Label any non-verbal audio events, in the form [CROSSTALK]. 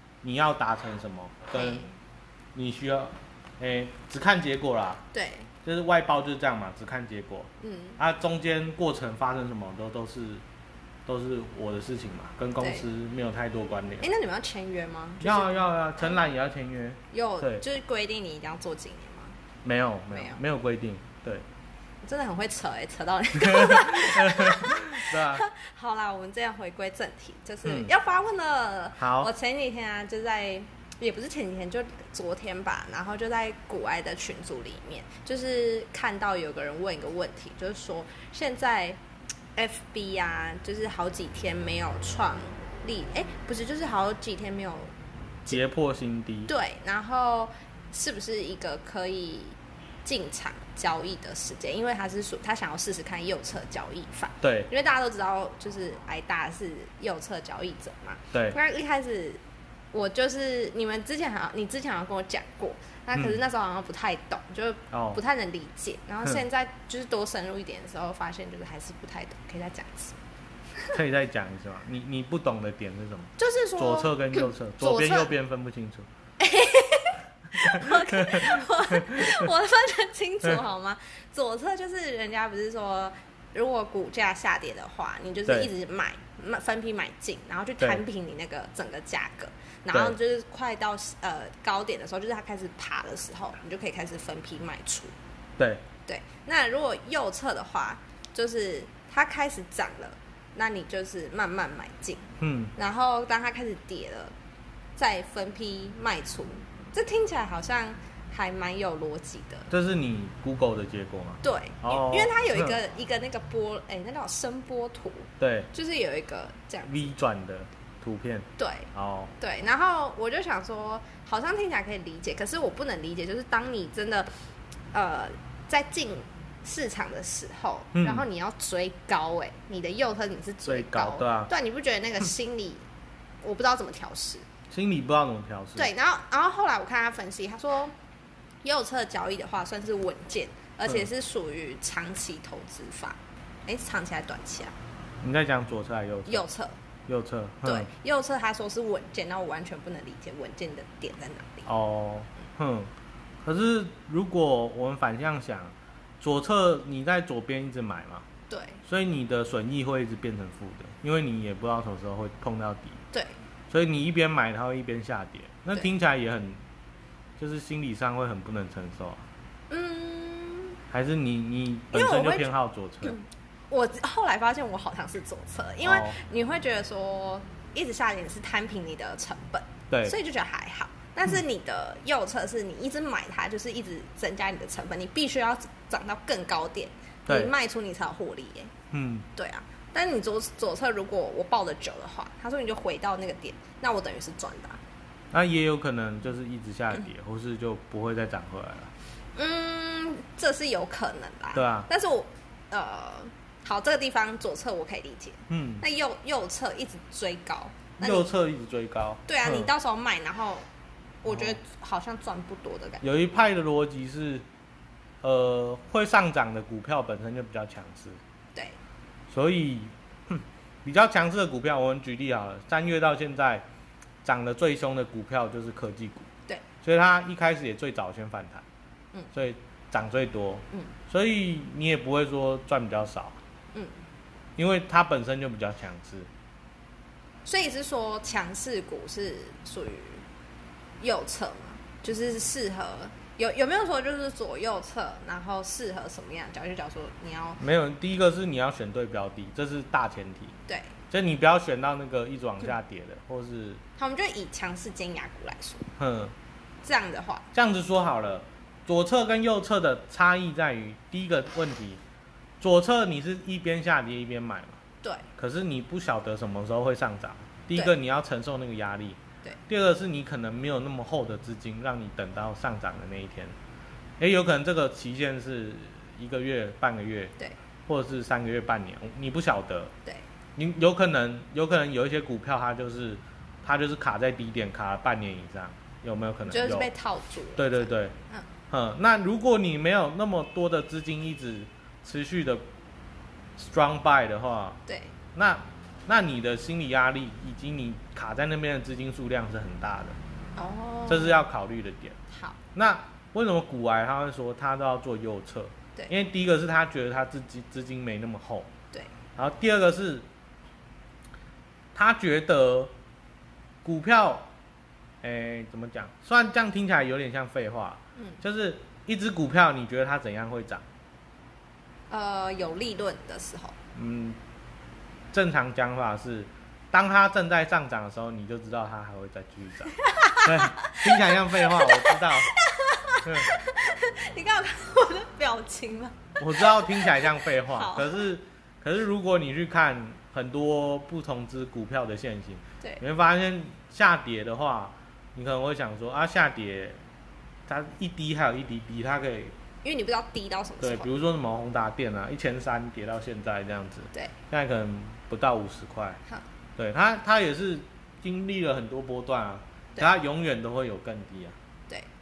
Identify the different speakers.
Speaker 1: 你要达成什么跟
Speaker 2: 嘿
Speaker 1: 你需要，诶、只看结果啦，
Speaker 2: 对，
Speaker 1: 就是外包就是这样嘛，只看结果。
Speaker 2: 嗯，
Speaker 1: 啊，中间过程发生什么都都是都是我的事情嘛，跟公司没有太多关联
Speaker 2: 哎、。那你们要签约吗？
Speaker 1: 要啊要啊，承揽也要签约？
Speaker 2: 有
Speaker 1: 对
Speaker 2: 就是规定你一定要做几年吗？
Speaker 1: 没有
Speaker 2: 没
Speaker 1: 没
Speaker 2: 有
Speaker 1: 有没有规定，
Speaker 2: [LAUGHS]
Speaker 1: 对
Speaker 2: 真的很会扯哎、扯到你。 [LAUGHS]
Speaker 1: 对啊，
Speaker 2: 好啦，我们这样回归正题，就是
Speaker 1: 嗯
Speaker 2: 要发问了。
Speaker 1: 好
Speaker 2: 我前几天啊就在。也不是前几天，就昨天吧，然后就在古埃的群组里面，就是看到有个人问一个问题，就是说现在 FB 啊，就是好几天没有创立，哎，不是，就是好几天没有
Speaker 1: 跌破新低。
Speaker 2: 对，然后是不是一个可以进场交易的时间？因为他是说他想要试试看右侧交易法，
Speaker 1: 对
Speaker 2: 因为大家都知道，就是挨大是右侧交易者嘛。
Speaker 1: 对，
Speaker 2: 那一开始我就是你们之前好像你之前好像跟我讲过，那可是那时候好像不太懂，就是
Speaker 1: 嗯哦
Speaker 2: [LAUGHS] 不太能理解。然后
Speaker 1: 哼
Speaker 2: 现在就是多深入一点的时候，发现就是还是不太懂，可以再讲一次。
Speaker 1: 可以再讲一次吗？你你不懂的点是什么？
Speaker 2: 就是说
Speaker 1: 左侧跟右侧，
Speaker 2: [LAUGHS] 左
Speaker 1: 左边
Speaker 2: 侧
Speaker 1: 右边分不清楚。
Speaker 2: [LAUGHS] 我 [LAUGHS] 分得清楚好吗？左侧就是人家不是说，如果股价下跌的话，你就是
Speaker 1: 对
Speaker 2: 一直买，买分批买进，然后去摊平你那个整个价格，然后就是快到呃高点的时候，就是它开始爬的时候，你就可以开始分批卖出。
Speaker 1: 对
Speaker 2: 对，那如果右侧的话，就是它开始涨了，那你就是慢慢买进，
Speaker 1: 嗯，
Speaker 2: 然后当它开始跌了，再分批卖出。这听起来好像还蛮有逻辑的。
Speaker 1: 这是你 Google 的结果吗？
Speaker 2: 对，
Speaker 1: 哦
Speaker 2: 因因为它有一个一个那个波，哎、那叫声波图，
Speaker 1: 对
Speaker 2: 就是有一个这样，
Speaker 1: ，V 转的图片
Speaker 2: 对
Speaker 1: 哦，
Speaker 2: 对。然后我就想说，好像听起来可以理解，可是我不能理解，就是当你真的呃在进市场的时候，
Speaker 1: 嗯
Speaker 2: 然后你要追高、哎，你的右侧你是追
Speaker 1: 追高对啊
Speaker 2: 你不觉得那个心理，我不知道怎么调试。
Speaker 1: 心里不知道怎么调试。
Speaker 2: 对，然后然后后来我看他分析，他说右侧交易的话算是稳健，而且是属于长期投资法。哎、长期还是短期啊？
Speaker 1: 你在讲左侧还是右侧？
Speaker 2: 右侧，
Speaker 1: 右侧。
Speaker 2: 对，
Speaker 1: 哼
Speaker 2: 右侧他说是稳健，那我完全不能理解稳健的点在哪里。
Speaker 1: 哦，哼。可是如果我们反向想，左侧你在左边一直买嘛，
Speaker 2: 对
Speaker 1: 所以你的损益会一直变成负的，因为你也不知道什么时候会碰到底，
Speaker 2: 对，
Speaker 1: 所以你一边买它会一边下跌，那
Speaker 2: 对
Speaker 1: 听起来也很，就是心理上会很不能承受啊。
Speaker 2: 嗯，
Speaker 1: 还是你你
Speaker 2: 因
Speaker 1: 本
Speaker 2: 为我
Speaker 1: 身就
Speaker 2: 会嗯
Speaker 1: 偏好左侧，
Speaker 2: 我后来发现我好像是左侧，因为
Speaker 1: 哦
Speaker 2: 你会觉得说一直下点是摊平你的成本，
Speaker 1: 对
Speaker 2: 所以就觉得还好。但是你的右侧是你一直买它，就是一直增加你的成本，你必须要涨到更高点，
Speaker 1: 对
Speaker 2: 你卖出你才有获利耶、
Speaker 1: 嗯，
Speaker 2: 对啊，但你左左侧如果我抱的久的话，他说你就回到那个点，那我等于是赚的啊、
Speaker 1: 那也有可能就是一直下跌，或是就不会再涨回来了。
Speaker 2: 嗯，这是有可能啦。
Speaker 1: 对啊
Speaker 2: 但是我呃，好，这个地方左侧我可以理解，
Speaker 1: 嗯，
Speaker 2: 那右右侧一直追高，那
Speaker 1: 右
Speaker 2: 你
Speaker 1: 侧一直追高。
Speaker 2: 对啊，
Speaker 1: 嗯哦
Speaker 2: 你到时候卖，然后我觉得好像赚不多的感觉。
Speaker 1: 有一派的逻辑是，呃，会上涨的股票本身就比较强势，
Speaker 2: 对，
Speaker 1: 所以哼比较强势的股票，我们举例好了，三月到现在涨得最凶的股票就是科技股，
Speaker 2: 对，
Speaker 1: 所以它一开始也最早先反弹，
Speaker 2: 嗯
Speaker 1: 所以涨最多，
Speaker 2: 嗯，
Speaker 1: 所以你也不会说赚比较少，
Speaker 2: 嗯，
Speaker 1: 因为它本身就比较强势，
Speaker 2: 所以是说强势股是属于右侧嘛，就是适合有有没有说就是左右侧，然后适合什么样的角度？就假如说你要
Speaker 1: 没有，第一个是你要选对标的，这是大前提，
Speaker 2: 对，
Speaker 1: 就你不要选到那个一直往下跌的，或是
Speaker 2: 好，我们就以强势尖牙股来说，
Speaker 1: 哼。
Speaker 2: 这样的话，
Speaker 1: 这样子说好了，左侧跟右侧的差异在于，第一个问题，左侧你是一边下跌一边买嘛，
Speaker 2: 对
Speaker 1: 可是你不晓得什么时候会上涨。第一个你要承受那个压力，
Speaker 2: 对。
Speaker 1: 第二个是你可能没有那么厚的资金，让你等到上涨的那一天。诶、有可能这个期限是一个月、半个月，
Speaker 2: 对
Speaker 1: 或者是三个月、半年，你不晓得。
Speaker 2: 对
Speaker 1: 你有可能，有可能有一些股票它就是它就是卡在低点，卡了半年以上，有没有可能？
Speaker 2: 就是
Speaker 1: 有
Speaker 2: 被套住了。
Speaker 1: 对对对，
Speaker 2: 嗯
Speaker 1: 嗯，那如果你没有那么多的资金一直持续的 strong buy 的话，
Speaker 2: 对
Speaker 1: 那那你的心理压力以及你卡在那边的资金数量是很大的，
Speaker 2: 哦，
Speaker 1: 这是要考虑的点。
Speaker 2: 好
Speaker 1: 那为什么古癌他会说他都要做右侧？
Speaker 2: 对
Speaker 1: 因为第一个是他觉得他自己资金没那么厚，
Speaker 2: 对
Speaker 1: 然后第二个是他觉得股票，诶、怎么讲？虽然这样听起来有点像废话，
Speaker 2: 嗯
Speaker 1: 就是一只股票，你觉得它怎样会涨？
Speaker 2: 呃有利润的时候， [LAUGHS]
Speaker 1: 嗯，正常讲法是，当它正在上涨的时候，你就知道它还会再继
Speaker 2: [LAUGHS]
Speaker 1: 续涨。对，听起来像废话，我知道， [LAUGHS] 嗯，
Speaker 2: 你刚刚看我的表情吗？
Speaker 1: 我知道听起来像废话
Speaker 2: 好，
Speaker 1: 可是可是如果你去看很多不同只股票的现形，
Speaker 2: 对
Speaker 1: 你会发现下跌的话，你可能会想说啊，下跌它一滴还有一滴滴，它可以
Speaker 2: 因为你不知道低到什么时
Speaker 1: 对，比
Speaker 2: 候。
Speaker 1: 如说什么宏达电啊，一千三跌到现在这样子，
Speaker 2: 对，
Speaker 1: 现在可能不到五十块，
Speaker 2: 好，
Speaker 1: 对它它也是经历了很多波段啊，可
Speaker 2: 对
Speaker 1: 它永远都会有更低啊，
Speaker 2: 对